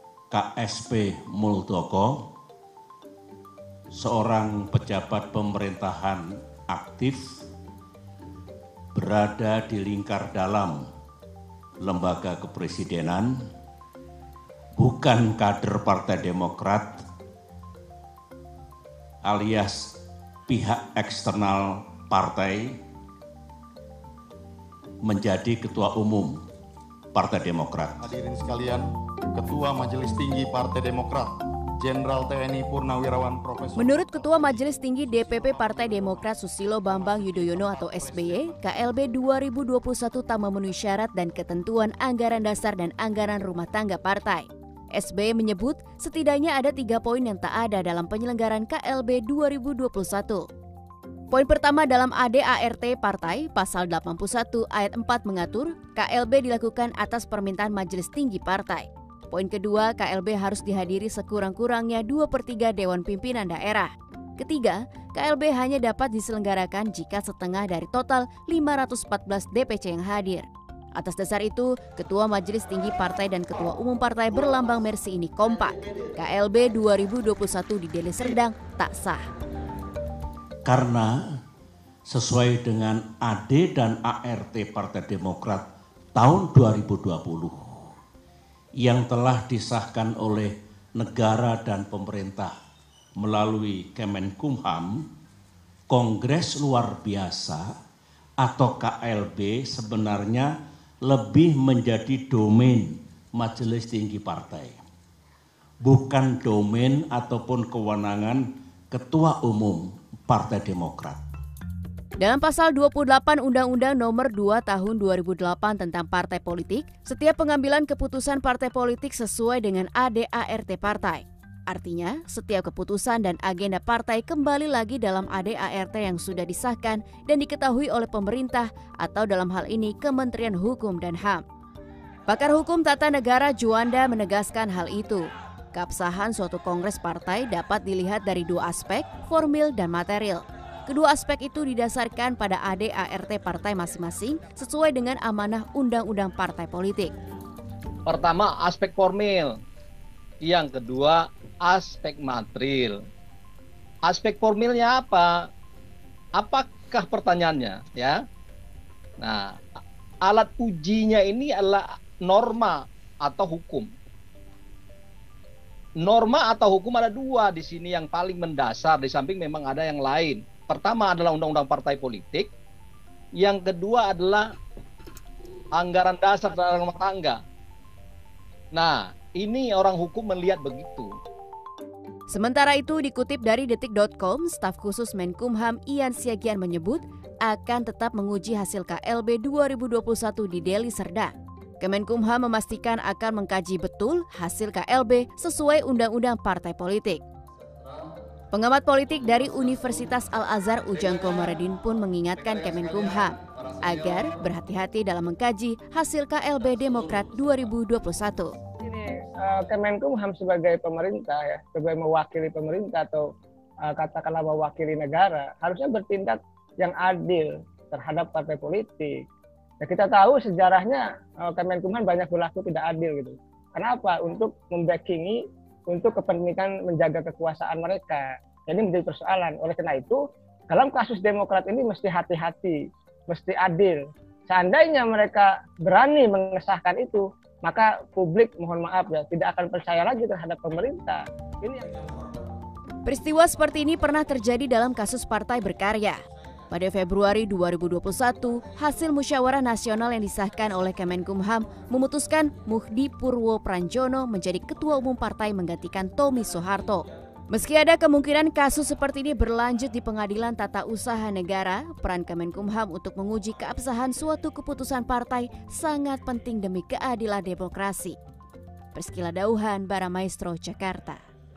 KSP Muldoko, seorang pejabat pemerintahan aktif berada di lingkar dalam lembaga kepresidenan, bukan kader Partai Demokrat alias pihak eksternal partai menjadi ketua umum Partai Demokrat. Hadirin sekalian, Ketua Majelis Tinggi Partai Demokrat, Jenderal TNI Purnawirawan Profesor. Menurut Ketua Majelis Tinggi DPP Partai Demokrat Susilo Bambang Yudhoyono atau SBY, KLB 2021 tak memenuhi syarat dan ketentuan anggaran dasar dan anggaran rumah tangga partai. SBY menyebut setidaknya ada tiga poin yang tak ada dalam penyelenggaran KLB 2021. Poin pertama dalam ADART Partai, pasal 81 ayat 4 mengatur KLB dilakukan atas permintaan Majelis Tinggi Partai. Poin kedua, KLB harus dihadiri sekurang-kurangnya 2 per 3 Dewan Pimpinan Daerah. Ketiga, KLB hanya dapat diselenggarakan jika setengah dari total 514 DPC yang hadir. Atas dasar itu, Ketua Majelis Tinggi Partai dan Ketua Umum Partai berlambang Mersi ini kompak. KLB 2021 di Deli Serdang tak sah. Karena sesuai dengan AD dan ART Partai Demokrat tahun 2020 yang telah disahkan oleh negara dan pemerintah melalui Kemenkumham, Kongres Luar Biasa atau KLB sebenarnya lebih menjadi domain Majelis Tinggi Partai. Bukan domain ataupun kewenangan Ketua Umum Partai Demokrat. Dalam pasal 28 Undang-Undang Nomor 2 Tahun 2008 tentang Partai Politik, setiap pengambilan keputusan partai politik sesuai dengan ADART partai. Artinya, setiap keputusan dan agenda partai kembali lagi dalam ADART yang sudah disahkan dan diketahui oleh pemerintah atau dalam hal ini Kementerian Hukum dan HAM. Pakar Hukum Tata Negara Juanda menegaskan hal itu. Keabsahan suatu kongres partai dapat dilihat dari dua aspek, formil dan material. Kedua aspek itu didasarkan pada ADART partai masing-masing sesuai dengan amanah undang-undang partai politik. Pertama, aspek formil. Yang kedua, aspek material. Aspek formilnya apa? Apakah pertanyaannya, ya? Nah, alat ujinya ini adalah norma atau hukum. Norma atau hukum ada dua di sini yang paling mendasar, di samping memang ada yang lain. Pertama adalah undang-undang partai politik. Yang kedua adalah anggaran dasar dan rumah tangga. Nah, ini orang hukum melihat begitu. Sementara itu dikutip dari detik.com, staf khusus Menkumham Ian Siagian menyebut akan tetap menguji hasil KLB 2021 di Deli Serdang. Kemenkumham memastikan akan mengkaji betul hasil KLB sesuai undang-undang partai politik. Pengamat politik dari Universitas Al-Azhar Ujang Komarudin pun mengingatkan Kemenkumham agar berhati-hati dalam mengkaji hasil KLB Demokrat 2021. Uh, Kemenkumham sebagai pemerintah ya, sebagai mewakili pemerintah atau uh, katakanlah mewakili negara, harusnya bertindak yang adil terhadap partai politik. Ya, kita tahu sejarahnya uh, Kemenkumham banyak berlaku tidak adil gitu. Kenapa? Untuk membackingi untuk kepentingan menjaga kekuasaan mereka. Jadi menjadi persoalan. Oleh karena itu, dalam kasus Demokrat ini mesti hati-hati, mesti adil. Seandainya mereka berani mengesahkan itu, maka publik mohon maaf ya tidak akan percaya lagi terhadap pemerintah. Ini yang... Peristiwa seperti ini pernah terjadi dalam kasus Partai Berkarya. Pada Februari 2021, hasil musyawarah nasional yang disahkan oleh Kemenkumham memutuskan Muhdi Purwo Pranjono menjadi ketua umum partai menggantikan Tommy Soeharto. Meski ada kemungkinan kasus seperti ini berlanjut di pengadilan tata usaha negara, peran Kemenkumham untuk menguji keabsahan suatu keputusan partai sangat penting demi keadilan demokrasi. Perskila Dauhan, Baramaestro, Jakarta.